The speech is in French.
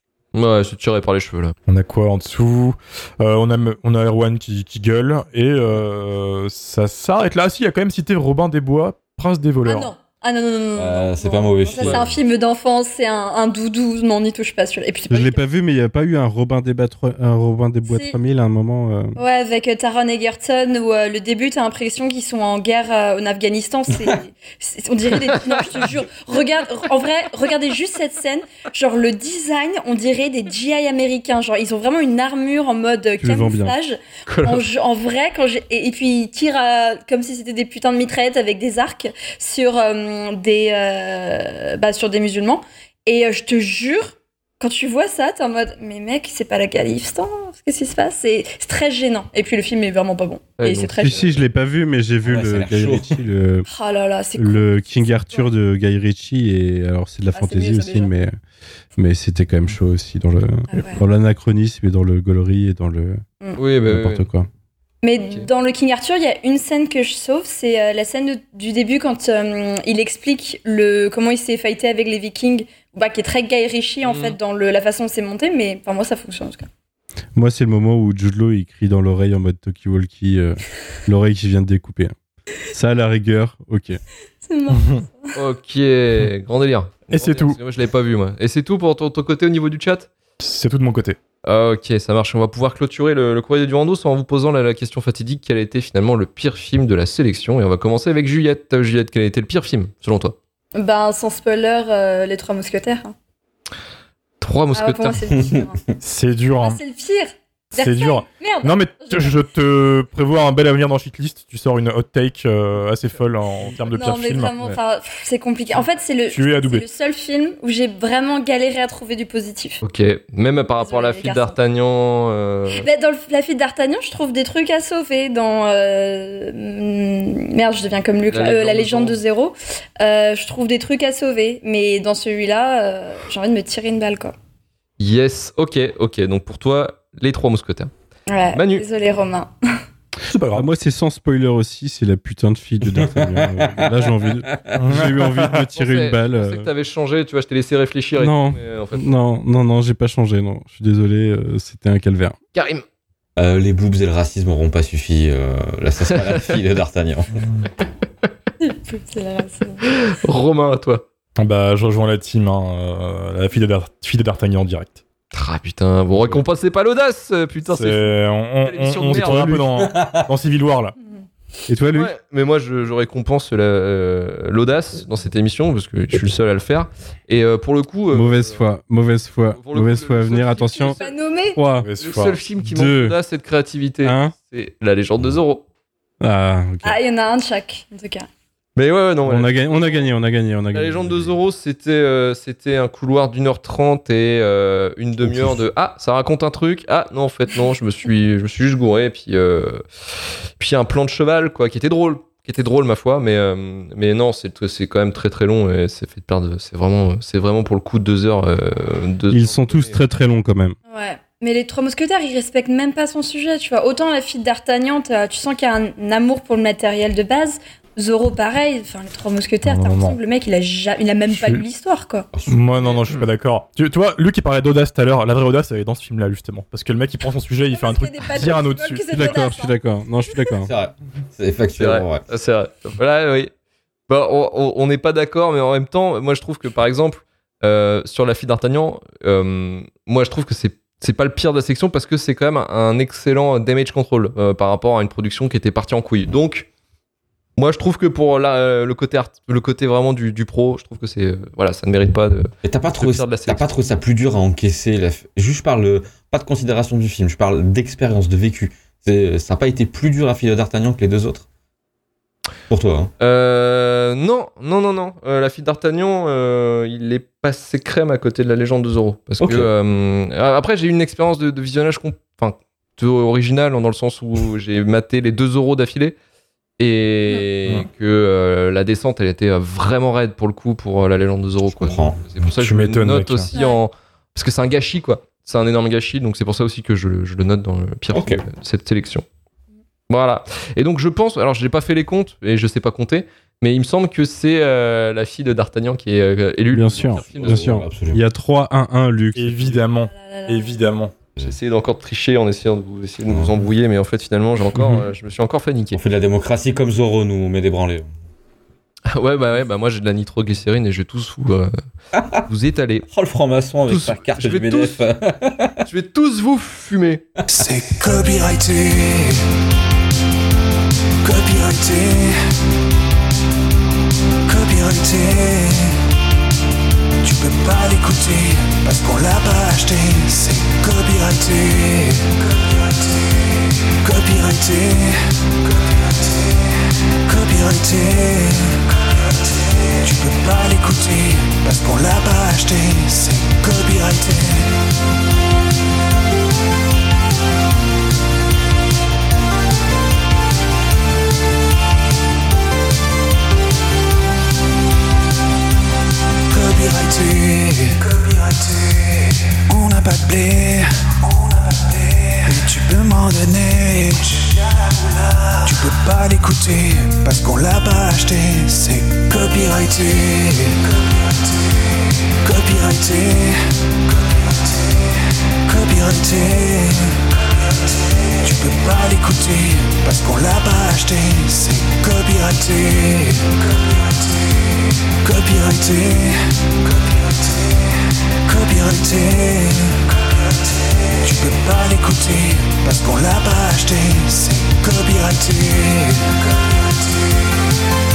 là. ouais c'est tiré par les cheveux là. On a quoi en dessous Euh, on, a, me- on a Erwan qui, qui gueule. Et euh, ça s'arrête là. Ah, si, il a quand même cité Robin des Bois, Prince des Ah voleurs. non. Ah non, non, non, non, non. Euh, non, c'est non. pas un mauvais Non, ça, film. c'est un film d'enfance, c'est un, un doudou. Non, on n'y touche pas. celui-là. Et puis, c'est Je pas- l'ai pas vu, mais il n'y a pas eu un Robin des, Bois tro- un Robin des Bois Si. 3000 à un moment. euh, Ouais, avec euh, Taron Egerton, où euh, le début, t'as l'impression qu'ils sont en guerre euh, en Afghanistan. C'est, c'est- on dirait des. Non, je te jure. Regarde, en vrai, regardez juste cette scène. Genre, le design, on dirait des GI américains. Genre, ils ont vraiment une armure en mode euh, Tu le vends bien. camouflage. Cool. En, jeu- en vrai, quand j'ai. Et, et puis, ils tirent euh, comme si c'était des putains de mitraillettes avec des arcs sur, euh, des, euh, bah, sur des musulmans. Et euh, je te jure. Quand tu vois ça, t'es en mode, mais mec, c'est pas la Califstan, qu'est-ce qui se passe C'est c'est très gênant. Et puis le film est vraiment pas bon. Ouais, et donc, c'est très Si, gênant. si, je l'ai pas vu, mais j'ai vu Ouais, ça a le, l'air Guy chaud. Ritchie, le, Oh là là, c'est cool. le King Arthur de Guy Ritchie. Et alors, c'est de la Ah, c'est fantaisie mieux, ça, aussi, déjà. mais, mais c'était quand même chaud aussi dans le- Ah ouais. dans l'anachronisme et dans le gaulerie et dans le Oui, bah, oui, n'importe oui. quoi. Mais Ok. dans le King Arthur, il y a une scène que je sauve, c'est euh, la scène de- du début quand euh, il explique le comment il s'est fighté avec les Vikings, bah, qui est très Guy Ritchie en Mhm. fait dans le, la façon dont c'est monté. Mais enfin moi ça fonctionne en tout cas. Moi, c'est le moment où Jude Law il crie dans l'oreille en mode Toki Walkie, euh, l'oreille qui vient de découper. Ça, à la rigueur, ok. C'est marrant. Ok, grand délire. Et Grand c'est délire, tout. parce que Moi, je l'avais pas vu, moi. Et c'est tout pour ton, ton côté au niveau du chat C'est tout de mon côté. Ah, Ok, ça marche. On va pouvoir clôturer le, le courrier du rando en vous posant la, la question fatidique quel a été finalement le pire film de la sélection Et on va commencer avec Juliette. Euh, Juliette, quel a été le pire film, selon toi ben sans spoiler, euh, les trois mousquetaires. hein. Trois Ah ouais, pour mousquetaires. moi c'est le pire. hein. C'est dur. Ah, hein. c'est le pire. C'est Versailles. dur. Merde. Non, mais t- je te prévois un bel avenir dans Shitlist. Tu sors une hot take euh, assez folle en termes de pire non mais film. vraiment, enfin, pff, c'est compliqué. En fait, c'est le, Tu es c'est adoubé. le seul film où j'ai vraiment galéré à trouver du positif. Ok, même par rapport à la Désolé, les fille garçons. d'Artagnan. euh, Bah, dans le- la fille d'Artagnan, je trouve des trucs à sauver. Dans euh, mm, merde, je deviens comme Luc. La là. Euh, légende La, légende de de zéro. Euh, je trouve des trucs à sauver, mais dans celui-là, euh, j'ai envie de me tirer une balle quoi. Yes, ok, ok. Donc pour toi, les trois mousquetaires. Ouais, Manu. Désolé Romain. C'est pas Ah, grave. moi, c'est sans spoiler aussi, c'est la putain de fille de D'Artagnan. Euh, Là, j'ai envie de- j'ai eu envie de me tirer Je pensais- une balle. Je pensais que euh. t'avais changé, tu vois, je t'ai laissé réfléchir. et Non. tout, mais euh, en fait- Non, non, non, j'ai pas changé, non. Je suis désolé, euh, c'était un calvaire. Karim Euh, les boobs et le racisme n'auront pas suffi. euh, là, ça sera la fille de D'Artagnan. C'est la race. Romain, à toi. Bah, je rejoins la team. hein, euh, la fille de Dar- fille de D'Artagnan en direct. Ah putain, vous récompensez pas l'audace, euh, putain, c'est C'est- on, on, Quelle émission on de merde, se hein. croirait un Luc. peu dans, dans Civil War là. Mm. Et toi, Luc Ouais, mais moi, je, je récompense la- euh, l'audace dans cette émission parce que je suis le seul à le faire. Et euh, pour le coup, euh, Mauvaise foi, mauvaise foi, pour le coup, mauvaise le- foi à le- venir. le- Attention. Pas nommé 3, le seul film qui manque Deux. d'audace et de créativité, Hein 1. c'est La Légende de Zorro. Ah, ok. Ah, il y en a un de chaque, en tout cas. Mais ouais, ouais, non. On ouais. a gagné, on a gagné, on a gagné. On a La gagné. Légende de Zorro, c'était euh, c'était un couloir d'une heure trente et euh, une demi-heure de ah ça raconte un truc ah non en fait non je me suis je me suis juste gouré et puis euh, puis un plan de cheval quoi qui était drôle qui était drôle ma foi mais euh, mais non c'est c'est quand même très très long et c'est fait de perdre c'est vraiment c'est vraiment pour le coup deux heures euh, deux Ils heures. sont tous très très longs quand même. Ouais. Mais les trois mousquetaires, ils respectent même pas son sujet, tu vois. Autant la fille d'Artagnan, t'as- tu sens qu'il y a un amour pour le matériel de base. Zorro, pareil. Enfin, les trois mousquetaires, Non, t'as non, l'impression non. que le mec, il a, ja- il a même Je pas suis- lu l'histoire, quoi. Moi, non, non, je suis Euh. pas d'accord. Tu, tu vois, Luc, il parlait d'audace tout à l'heure. La vraie audace, elle est dans ce film-là, justement. Parce que le mec, il prend son sujet, il fait un Parce truc qu'il y a des patrons bien un autre qui veulent que Je dessus. c'est suis de d'accord, l'audace, je suis d'accord. Non, je suis d'accord. C'est vrai. C'est C'est vrai. factuellement vrai. Ah, c'est vrai. Voilà, oui. Bah, on- on on n'est pas d'accord, mais en même temps, moi je trouve que par exemple, euh, sur la fille d'Artagnan, euh, moi je trouve que c'est c'est pas le pire de la section parce que c'est quand même un excellent damage control euh, par rapport à une production qui était partie en couille. Donc, moi je trouve que pour la- euh, le, côté art- le côté vraiment du, du pro, je trouve que c'est. euh, voilà, ça ne mérite pas de. Mais t'as pas, trouvé, pire de la t'as pas trouvé ça plus dur à encaisser la f- Juste, je parle euh, pas de considération du film, je parle d'expérience, de vécu. C'est- euh, Ça n'a pas été plus dur à Philo d'Artagnan que les deux autres Pour toi, hein. Euh, non, non, non, non. Euh, la fille d'Artagnan, euh, il est passé crème à côté de la légende de Zorro. Parce Ok. que euh, après, j'ai eu une expérience de, de visionnage com- enfin, de originale dans le sens où j'ai maté les deux Zorro d'affilée et Ouais. que euh, la descente, elle était euh, vraiment raide pour le coup pour euh, la légende de Zorro. Je quoi. comprends. C'est pour ça que Tu je le m'étonnes, note mec, hein. aussi en parce que c'est un gâchis quoi. C'est un énorme gâchis, donc c'est pour ça aussi que je, je le note dans le pire Ok. film de cette sélection. Voilà. Et donc je pense, alors je n'ai pas fait les comptes et je sais pas compter, mais il me semble que c'est euh, la fille de D'Artagnan qui est euh, élue. Bien sûr, Film de bien Zorro. sûr. Absolument. Il y a 3-1-1, Luc. Évidemment, Ah là là là. évidemment. J'ai essayé d'encore tricher en essayant de vous, essayer de vous embrouiller, mais en fait finalement j'ai encore, Mhm. euh, je me suis encore fait niquer. On fait de la démocratie comme Zorro, nous, on met des branlés. ouais bah ouais bah moi j'ai de la nitroglycérine et je vais tous vous, euh, vous étaler. Oh, le franc-maçon avec Tous- sa carte je du vais BDF. Je vais tous vous fumer. C'est copyrighté. Copyrighté. Copyrighté. Tu peux pas l'écouter parce qu'on l'a pas acheté. C'est copyrighté. Copyrighté. Copyrighté. Copyrighté. Copyrighté. Tu peux pas l'écouter parce qu'on l'a pas acheté. C'est copyrighté. Copyrighté, copyrighté. On n'a pas de blé, on n'a pas de blé. Et tu peux m'en donner, tu peux pas l'écouter parce qu'on l'a pas acheté. C'est copyrighté, copyrighté, copyrighté, copyrighté. Tu peux pas l'écouter parce qu'on l'a pas acheté. C'est copyrighté, copyrighté, copyrighté. Copyrighté Tu peux pas l'écouter Parce qu'on l'a pas acheté C'est copyrighté